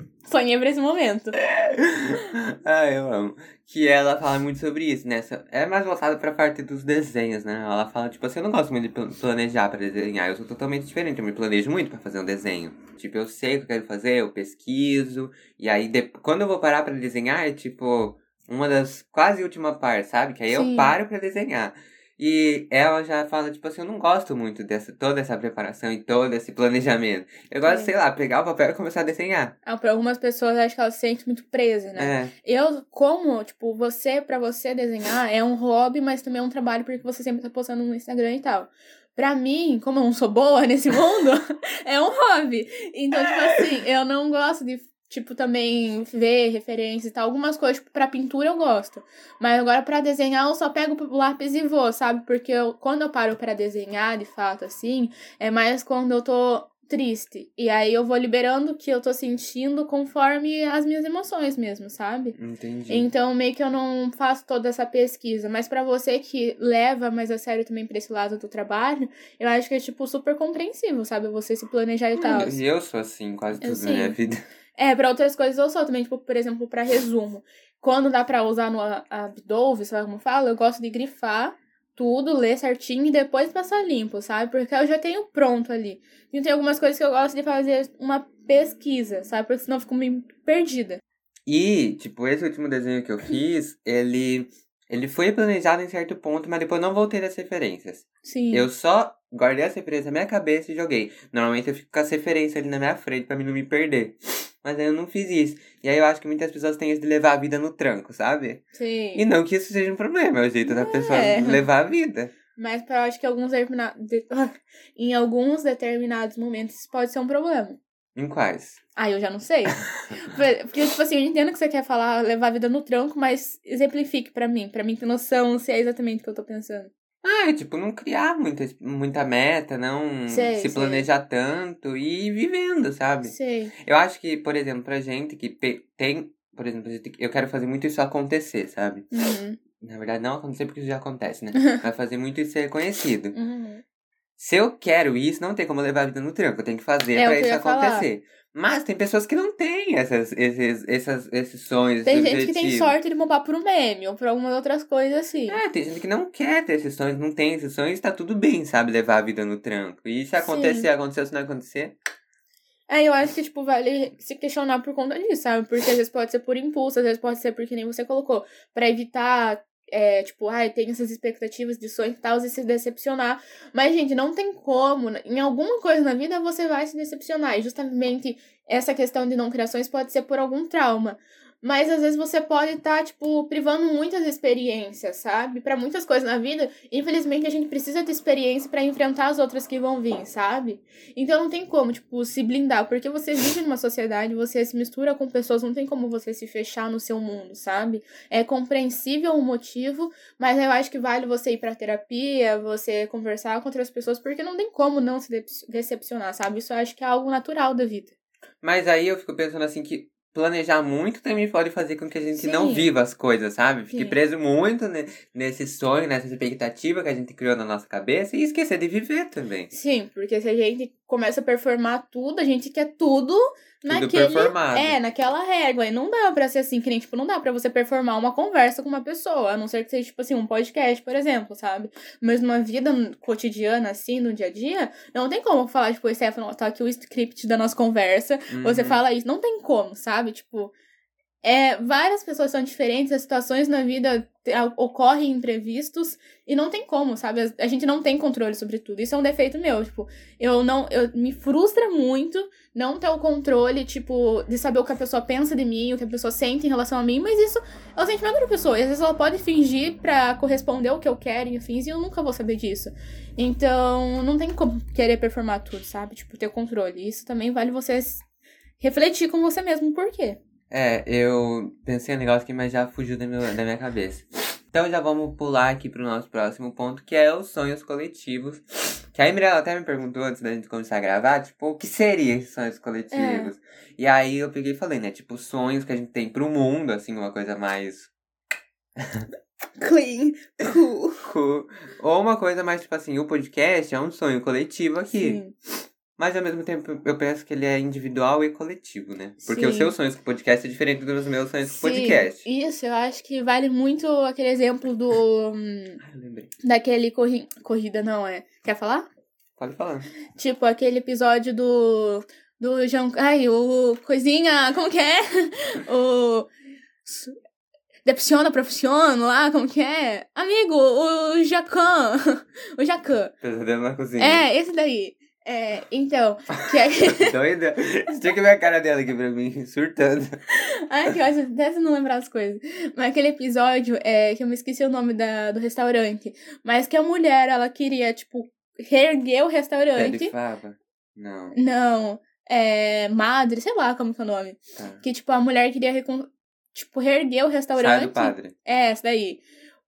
Sonhei pra esse momento. Ah, eu amo. Que ela fala muito sobre isso, né? É mais voltada pra parte dos desenhos, né? Ela fala, tipo assim, eu não gosto muito de pl- planejar pra desenhar. Eu sou totalmente diferente. Eu me planejo muito pra fazer um desenho. Tipo, eu sei o que eu quero fazer, eu pesquiso. E aí, de- quando eu vou parar pra desenhar, é tipo uma das quase última parte, sabe? Que aí eu Sim. paro pra desenhar. E ela já fala, tipo assim, eu não gosto muito dessa toda essa preparação e todo esse planejamento. Eu gosto, É. sei lá, pegar o papel e começar a desenhar. Ah, pra algumas pessoas, acho que elas se sentem muito presas, né? É. Eu, como, tipo, você, pra você desenhar, é um hobby, mas também é um trabalho porque você sempre tá postando no Instagram e tal. Pra mim, como eu não sou boa nesse mundo, é um hobby. Então, tipo assim, eu não gosto de, tipo, também ver referências e tal. Algumas coisas, tipo, pra pintura eu gosto. Mas agora pra desenhar eu só pego o lápis e vou, sabe? Porque eu, quando eu paro pra desenhar, de fato, assim, é mais quando eu tô triste. E aí eu vou liberando o que eu tô sentindo conforme as minhas emoções mesmo, sabe? Entendi. Então, meio que eu não faço toda essa pesquisa. Mas pra você que leva mais a sério também pra esse lado do trabalho, eu acho que é, tipo, super compreensível, sabe? Você se planejar e tal. E eu sou assim, quase tudo na minha vida. É, pra outras coisas eu sou também, tipo, por exemplo, pra resumo. Quando dá pra usar no A- Adobe, sabe como fala? Eu gosto de grifar tudo, ler certinho e depois passar limpo, sabe? Porque eu já tenho pronto ali. E tem algumas coisas que eu gosto de fazer uma pesquisa, sabe? Porque senão eu fico meio perdida. E, tipo, esse último desenho que eu fiz, ele. Ele foi planejado em certo ponto, mas depois eu não voltei das referências. Sim. Eu só guardei as referências na minha cabeça e joguei. Normalmente eu fico com as referências ali na minha frente pra mim não me perder. Mas aí eu não fiz isso. E aí eu acho que muitas pessoas têm isso de levar a vida no tranco, sabe? Sim. E não que isso seja um problema, é o jeito da pessoa É. levar a vida. Mas eu acho que alguns determina... em alguns determinados momentos isso pode ser um problema. Em quais? Ah, eu já não sei. Porque, tipo assim, eu entendo que você quer falar, levar a vida no tranco, mas exemplifique pra mim, pra mim ter noção se é exatamente o que eu tô pensando. Ah, é tipo, não criar muita, muita meta, não Sei, se sei. planejar tanto e ir vivendo, sabe? Sei. Eu acho que, por exemplo, pra gente que tem. Por exemplo, eu quero fazer muito isso acontecer, sabe? Uhum. Na verdade, não acontecer porque isso já acontece, né? Mas fazer muito isso ser reconhecido. Uhum. Se eu quero isso, não tem como levar a vida no tranco. Eu tenho que fazer É pra isso ia falar. Mas tem pessoas que não têm essas, esses, essas, esses sonhos, Tem gente que tem sorte de bombar por um meme ou por algumas outras coisas assim. É, tem gente que não quer ter esses sonhos, não tem esses sonhos, tá tudo bem, sabe? Levar a vida no tranco. E se acontecer, Sim. aconteceu, se não acontecer. Aí eu acho que, tipo, vale se questionar por conta disso, sabe? Porque às vezes pode ser por impulso, às vezes pode ser porque nem você colocou, pra evitar, é, tipo, ai, tem essas expectativas de sonho e tal, e se decepcionar. Mas, gente, não tem como. né? Em alguma coisa na vida você vai se decepcionar. E justamente essa questão de não criações pode ser por algum trauma. Mas às vezes você pode estar, tipo, privando muitas experiências, sabe? Pra muitas coisas na vida, infelizmente a gente precisa de experiência pra enfrentar as outras que vão vir, sabe? Então não tem como, tipo, se blindar, porque você vive numa sociedade, você se mistura com pessoas, não tem como você se fechar no seu mundo, sabe? É compreensível o motivo, mas eu acho que vale você ir pra terapia, você conversar com outras pessoas, porque não tem como não se decepcionar, sabe? Isso eu acho que é algo natural da vida. Mas aí eu fico pensando assim que planejar muito também pode fazer com que a gente Sim. não viva as coisas, sabe? Fique Sim. preso preso muito nesse sonho, nessa expectativa que a gente criou na nossa cabeça e esquecer de viver também. Sim, porque se a gente começa a performar tudo, a gente quer tudo naquele. performado. É, naquela régua. E não dá pra ser assim, que nem, tipo, não dá pra você performar uma conversa com uma pessoa. A não ser que seja, tipo assim, um podcast, por exemplo, sabe? Mas numa vida cotidiana, assim, no dia a dia, não tem como falar, tipo, Stefano, tá aqui o script da nossa conversa. Você Uhum. fala isso. Não tem como, sabe? Tipo. É, várias pessoas são diferentes, as situações na vida ocorrem imprevistos e não tem como, sabe? A, gente não tem controle sobre tudo. Isso é um defeito meu, tipo, eu não, eu me frustra muito não ter o controle, tipo, de saber o que a pessoa pensa de mim, o que a pessoa sente em relação a mim, mas isso é o sentimento da pessoa. E às vezes ela pode fingir pra corresponder ao que eu quero, enfim, e eu nunca vou saber disso. Então, não tem como querer performar tudo, sabe? Tipo, ter controle. Isso também vale você refletir com você mesmo por quê. É, eu pensei um negócio aqui, mas já fugiu da, meu, da minha cabeça. Então já vamos pular aqui pro nosso próximo ponto, que é os sonhos coletivos. Que a Mirella até me perguntou antes da gente começar a gravar, tipo, o que seria esses sonhos coletivos? E aí eu peguei e falei, né, tipo, sonhos que a gente tem pro mundo, assim, uma coisa mais Clean, cool. cool. Ou uma coisa mais, tipo assim, o podcast é um sonho coletivo aqui. Sim. Mas ao mesmo tempo eu penso que ele é individual e coletivo, né? Porque os Sim. seus sonhos com podcast é diferente dos meus sonhos com Sim, podcast. Isso, eu acho que vale muito aquele exemplo do. Ah, eu lembrei. daquele corri... corrida, não é? Quer falar? Pode falar. Tipo, aquele episódio do. Do Jean. Ai, o. Coisinha. Como que é? O. Depressiona, profissiono lá, como que é? Amigo, o Jacan. o Jacan. Pesadelo na cozinha. É, esse daí. É, então, que é... Doida. Você tinha que ver a cara dela aqui pra mim, surtando. Ai, que ótimo, até se não lembrar as coisas. Mas aquele episódio, é, que eu me esqueci o nome da, do restaurante, mas que a mulher, ela queria, tipo, reerguer o restaurante. Não. Não, é, madre, sei lá como que é o nome. Tá. Que, tipo, a mulher queria, recon... tipo, reerguer o restaurante. Sai do padre. É, essa daí.